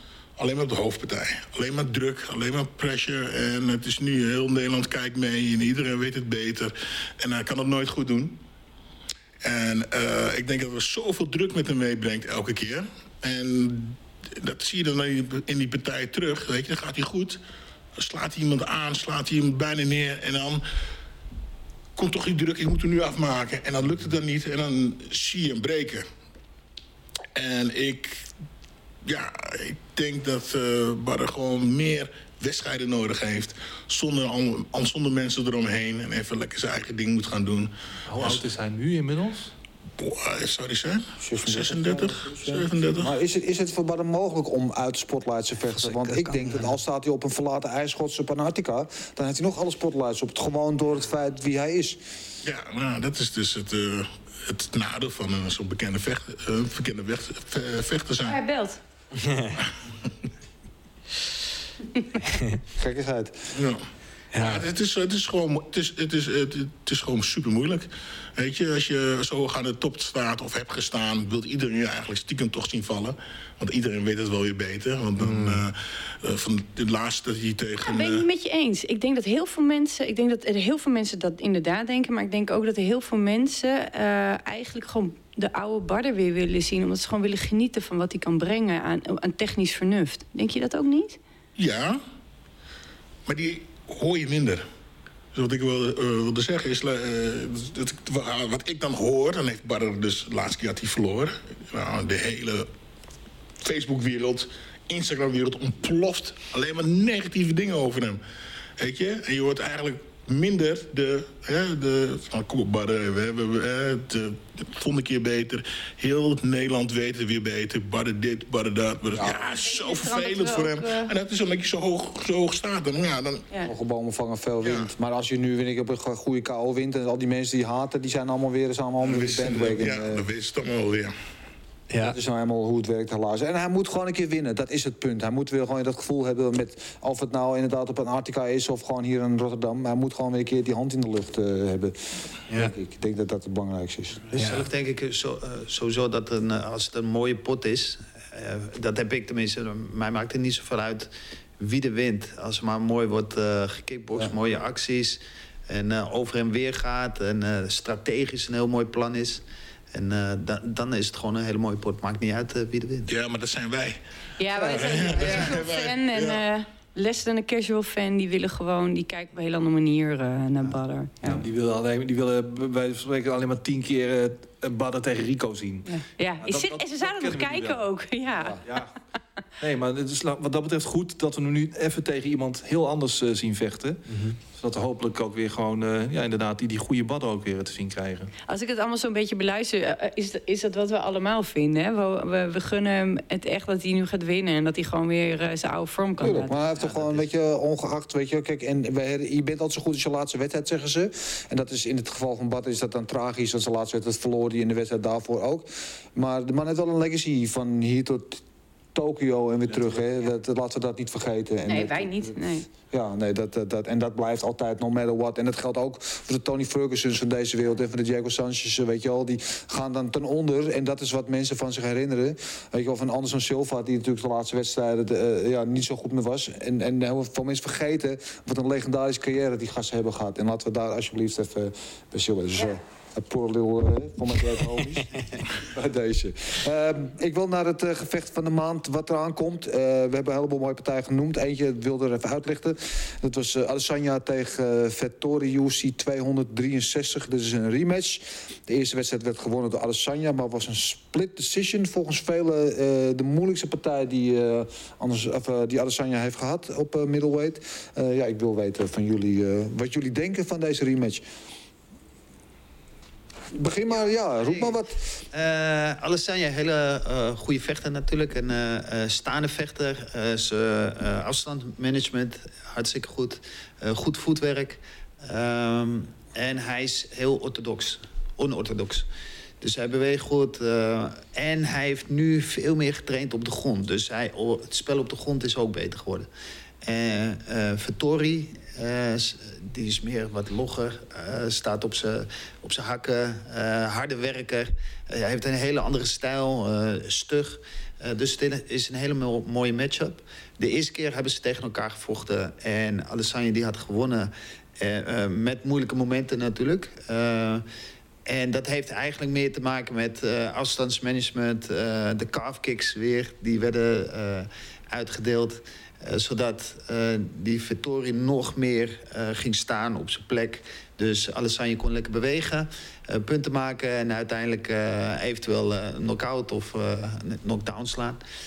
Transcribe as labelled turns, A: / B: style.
A: Alleen maar op de hoofdpartij. Alleen maar druk, alleen maar pressure. En het is nu, heel Nederland kijkt mee en iedereen weet het beter. En hij kan het nooit goed doen. En eh, ik denk dat er zoveel druk met hem meebrengt elke keer. En dat zie je dan in die- partij terug. Weet je, dan gaat hij goed. Dan slaat hij iemand aan, slaat hij iemand bijna neer. En dan komt toch die druk, ik moet hem nu afmaken. En dan lukt het dan niet en dan zie je hem breken. En ik, ja, ik denk dat eh Badr gewoon meer wedstrijden nodig heeft. Zonder, zonder mensen eromheen. En even lekker zijn eigen ding moet gaan doen.
B: Hoe oud is hij nu inmiddels?
A: Boah, zou die zijn?
C: 36,
A: 36, 37.
C: Maar is het, is het voor Badr mogelijk om uit de spotlights te vechten? Want ik denk dat al staat hij op een verlaten ijsschotse op Antarctica... dan heeft hij nog alle spotlights op. Het gewoon door het feit wie hij is.
A: Ja, nou, dat is dus het, eh, het nadeel van een zo'n bekende, vecht, eh, bekende vecht, ve- vechter zijn.
D: Hij belt.
C: Gekkigheid.
A: Ja. Ja, het is, het is gewoon, het is, het is, het, het is gewoon super moeilijk. Weet je, als je zo aan de top staat of hebt gestaan, wil iedereen je eigenlijk stiekem toch zien vallen. Want iedereen weet het wel weer beter. Want dan, eh, eh, van de laatste dat hij tegen.
D: Ja, ben ik
A: eh,
D: niet met je eens. Ik denk dat heel veel mensen, ik denk dat er heel veel mensen dat inderdaad denken, maar ik denk ook dat er heel veel mensen eh, eigenlijk gewoon de oude Barder weer willen zien, omdat ze gewoon willen genieten van wat hij kan brengen aan, aan technisch vernuft. Denk je dat ook niet?
A: Ja, maar die hoor je minder. Dus wat ik wil, eh, wilde zeggen is, eh, dat, wa- wat ik dan hoor... dan heeft Barder dus, de laatste keer had hij verloren. Nou, de hele Facebook-wereld, Instagram-wereld ontploft. Alleen maar negatieve dingen over hem. Weet je? En je hoort eigenlijk minder de... Hè, de van, kom op, Barder, we hebben hè, de, de volgende keer beter. Heel Nederland weet het weer beter. Barder dit, Barder dat. Ja, zo vervelend voor hem.
D: eh,
A: En dat is omdat je zo hoog, zo hoog staat. Dan, ja, dan,
D: Ja.
C: Hoge bomen vangen veel
A: Ja.
C: wind. Maar als je nu weet ik, op een go- goede KO wint... en al die mensen die haten, die zijn allemaal weer, zijn allemaal de bandwagon.
A: ja,
C: eh.
A: dan wist het allemaal weer.
E: Ja.
C: Dat is nou helemaal hoe het werkt, helaas. En hij moet gewoon een keer winnen, dat is het punt. Hij moet weer gewoon dat gevoel hebben met... of het nou inderdaad op Antarctica is of gewoon hier in Rotterdam. Hij moet gewoon weer een keer die hand in de lucht eh, hebben.
E: Ja.
C: Denk ik. ik denk dat dat het belangrijkste is.
F: Dus zelf denk ik zo, eh, sowieso dat een, eh, als het een mooie pot is... eh, dat heb ik tenminste, mij maakt het niet zoveel uit wie er wint. Als er maar mooi wordt eh gekickboxd, mooie acties... en eh, over en weer gaat en eh, strategisch een heel mooi plan is... En eh, da- dan is het gewoon een hele mooie pot. Maakt niet uit eh, wie er wint.
A: Ja, maar dat zijn wij.
D: Ja, wij zijn een casual fan en eh less than een casual fan. Die willen gewoon, die kijken op een hele andere manier eh, naar Badder. Ja.
B: Ja, die willen, alleen, die willen bij spreken alleen maar tien keer uh, Badder tegen Rico zien.
D: Ja,
B: dat-
D: ik zit,
B: dat-
D: en ze zouden nog
B: we
D: kijken ook. Ja.
B: Ja. Nee, maar het is wat dat betreft goed dat we hem nu even tegen iemand heel anders eh, zien vechten. Zodat we hopelijk ook weer gewoon, eh, ja, inderdaad, die, die goede Badder ook weer te zien krijgen.
D: Als ik het allemaal zo'n beetje beluister, eh, is, dat- is dat wat we allemaal vinden. Hè? We, we, we gunnen hem het echt dat hij nu gaat winnen en dat hij gewoon weer eh, zijn oude vorm kan
C: Tuurlijk,
D: laten.
C: maar hij heeft toch gewoon, weet je, ongeacht, weet je, kijk, en wij- je bent altijd zo goed als je laatste wedstrijd, zeggen ze. En dat is in het geval van Bart is dat dan tragisch, want zijn laatste wedstrijd verloor hij in de wedstrijd daarvoor ook. Maar de man heeft wel een legacy van hier tot Tokio en weer terug, hè. Dat, laten we dat niet vergeten. En
D: Nee,
C: dat-
D: wij niet. Nee.
C: Ja, nee, dat, dat, dat, en dat blijft altijd, no matter what. En dat geldt ook voor de Tony Fergusons van deze wereld en van de Diego Sanchez, weet je wel. Die gaan dan ten onder en dat is wat mensen van zich herinneren. Weet je wel, van Anderson Silva, die natuurlijk de laatste wedstrijden eh, ja, niet zo goed meer was. En, en heel veel mensen vergeten wat een legendarische carrière die gasten hebben gehad. En laten we daar alsjeblieft even bij. Dus, een poor little, eh, voor mijn grote homies. bij deze. Ehm, ik wil naar het eh, gevecht van de maand wat eraan komt. Eh, we hebben een heleboel mooie partijen genoemd. Eentje wilde er even uitlichten. Dat was eh Adesanya tegen eh, Vettori UFC 263. Dit is een rematch. De eerste wedstrijd werd gewonnen door Adesanya, maar was een split decision. Volgens velen eh, de moeilijkste partij die, eh, anders, of, eh, die Adesanya heeft gehad op eh, middleweight. Eh, ja, ik wil weten van jullie eh, wat jullie denken van deze rematch. Begin maar, ja, roep maar wat.
F: Eh Alessandra, hele eh goede vechter natuurlijk. Een eh, staande vechter. Eh, afstandmanagement, hartstikke goed. Goed voetwerk. Ehm, en hij is heel orthodox. Onorthodox. Dus hij beweegt goed. en hij heeft nu veel meer getraind op de grond. Dus hij, het spel op de grond is ook beter geworden. En die is meer wat logger. eh, staat op zijn op hakken. eh, harde werker. Eh, hij heeft een hele andere stijl. stug. Dus dit is een hele mo- mooie matchup. De eerste keer hebben ze tegen elkaar gevochten. En Alessandro die had gewonnen. met moeilijke momenten natuurlijk. En dat heeft eigenlijk meer te maken met afstandsmanagement. de calf kicks weer, die werden eh, uitgedeeld. Eh, zodat eh, die Vettori nog meer eh, ging staan op zijn plek. Dus Alessandro kon lekker bewegen, punten maken... en uiteindelijk eventueel een knock-out of een knockdown slaan.